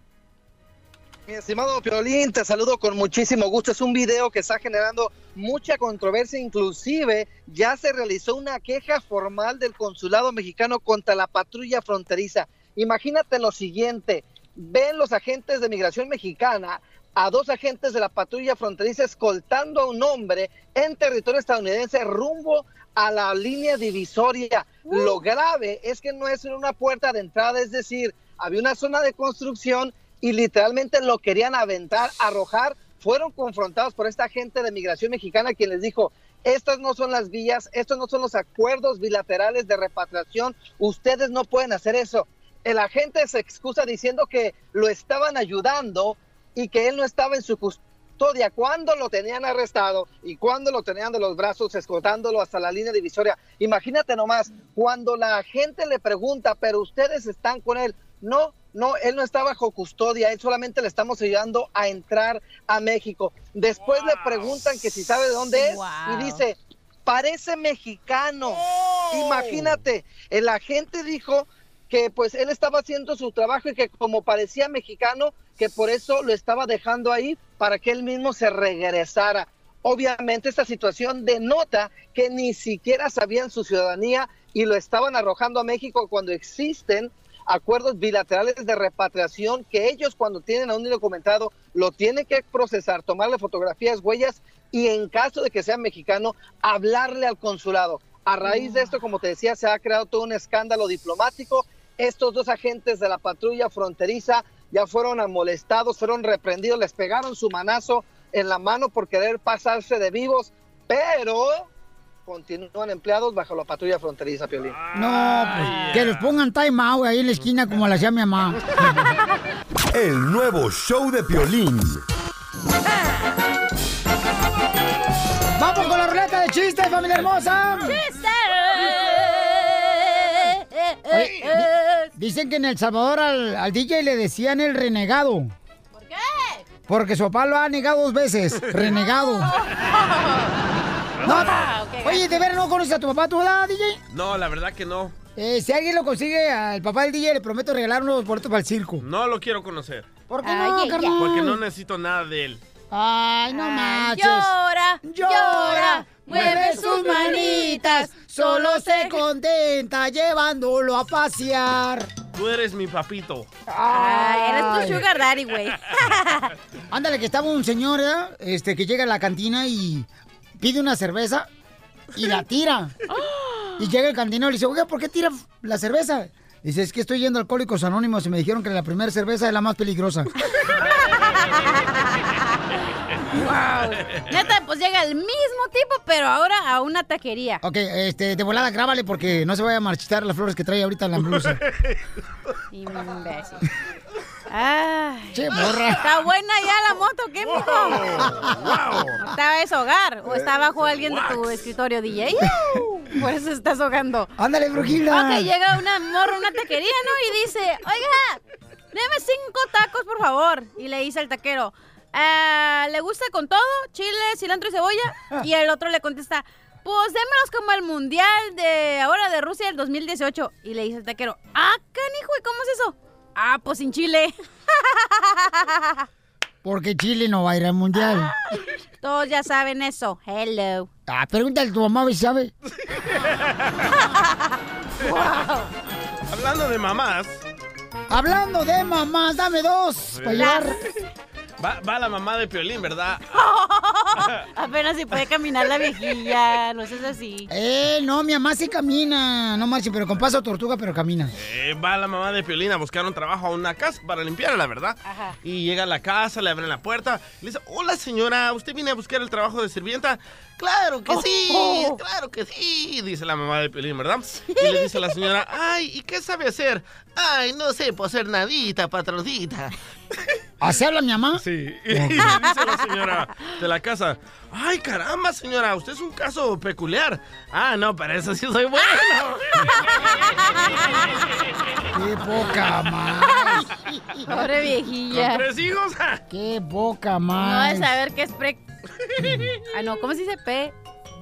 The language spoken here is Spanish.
Mi estimado Piolín, te saludo con muchísimo gusto. Es un video que está generando mucha controversia, inclusive ya se realizó una queja formal del consulado mexicano contra la patrulla fronteriza. Imagínate lo siguiente, ven los agentes de migración mexicana a dos agentes de la patrulla fronteriza escoltando a un hombre en territorio estadounidense rumbo a la línea divisoria. Lo grave es que no es una puerta de entrada, es decir, había una zona de construcción y literalmente lo querían aventar, arrojar. Fueron confrontados por esta agente de migración mexicana quien les dijo, estas no son las vías, estos no son los acuerdos bilaterales de repatriación, ustedes no pueden hacer eso. El agente se excusa diciendo que lo estaban ayudando y que él no estaba en su custodia cuando lo tenían arrestado y cuando lo tenían de los brazos escoltándolo hasta la línea divisoria. Imagínate nomás, cuando la gente le pregunta, pero ustedes están con él, no, no, él no está bajo custodia, él solamente le estamos ayudando a entrar a México. Después le preguntan que si sabe de dónde es y dice, parece mexicano. Imagínate, el agente dijo que pues él estaba haciendo su trabajo y que como parecía mexicano, que por eso lo estaba dejando ahí para que él mismo se regresara. Obviamente esta situación denota que ni siquiera sabían su ciudadanía y lo estaban arrojando a México cuando existen acuerdos bilaterales de repatriación que ellos cuando tienen a un indocumentado lo tienen que procesar, tomarle fotografías, huellas y en caso de que sea mexicano, hablarle al consulado. A raíz de esto, como te decía, se ha creado todo un escándalo diplomático. Estos dos agentes de la patrulla fronteriza ya fueron amolestados, fueron reprendidos, les pegaron su manazo en la mano por querer pasarse de vivos, pero continúan empleados bajo la patrulla fronteriza, Piolín. No, pues que los pongan time out ahí en la esquina como la hacía mi mamá. El nuevo show de Piolín. ¡Vamos con la ruleta de chistes, familia hermosa! Oye, di- dicen que en El Salvador al, al DJ le decían el renegado. ¿Por qué? Porque su papá lo ha negado dos veces. Renegado. No, oye, ¿de veras no conoces a tu papá tú, la DJ? No, la verdad que no. Eh, si alguien lo consigue al papá del DJ, le prometo regalar unos boletos para el circo. No lo quiero conocer. ¿Por qué no, carnal? Porque no necesito nada de él. Ay, no manches. llora, llora, mueve sus manitas, solo se contenta llevándolo a pasear. Tú eres mi papito. Ay, eres tu sugar daddy, güey. Ándale, que estaba un señor, ¿eh? este, que llega a la cantina y pide una cerveza y la tira. Y llega el cantinero y le dice, oiga, ¿por qué tira la cerveza? Dice, es que estoy yendo a Alcohólicos Anónimos y me dijeron que la primera cerveza es la más peligrosa. Wow. Neta, pues llega el mismo tipo, pero ahora a una taquería. Ok, este, de volada, grábale porque no se vaya a marchitar las flores que trae ahorita en la blusa. Imbécil. Ay. Che, morra. ¿Está buena ya la moto? ¿Qué, mijo? wow. ¿Te va a deshogar? ¿O está bajo alguien de tu escritorio, DJ? Por eso estás ahogando. Ándale, brujita. Ok, llega una morra una taquería, ¿no? Y dice, oiga, deme cinco tacos, por favor. Y le dice al taquero, "Ah, ¿le gusta con todo? Chile, cilantro y cebolla. Y el otro le contesta, pues démelos como el mundial de ahora de Rusia del 2018. Y le dice el taquero, ah, canijo, ¿y cómo es eso? Ah, pues sin chile. Porque Chile no va a ir al mundial. Todos ya saben eso. Hello. Ah, pregúntale a tu mamá, si sabe. Hablando de mamás, Hablando de mamás, dame dos. para llevar. Va, va la mamá de Piolín, ¿verdad? Apenas si puede caminar la viejilla. No seas así. Eh, no, mi mamá sí camina. No marche, pero con paso tortuga, pero camina. Eh, va la mamá de Piolín a buscar un trabajo a una casa para limpiarla, ¿verdad? Ajá. Y llega a la casa, le abren la puerta, le dice, hola señora, ¿usted viene a buscar el trabajo de sirvienta? Claro que sí, Oh. claro que sí, dice la mamá de Piolín, ¿verdad? Y le dice a la señora, ay, ¿y qué sabe hacer? Ay, no sé, pues hacer nadita, patroncita. ¿Así habla mi mamá? Sí. Y le dice la señora de la casa, ay, caramba, señora, usted es un caso peculiar. Ah, no, para eso sí soy bueno. Qué poca más. Pobre viejilla. ¿Con tres hijos? Qué poca No más. de saber qué es pre... Ah, no, ¿cómo se dice P?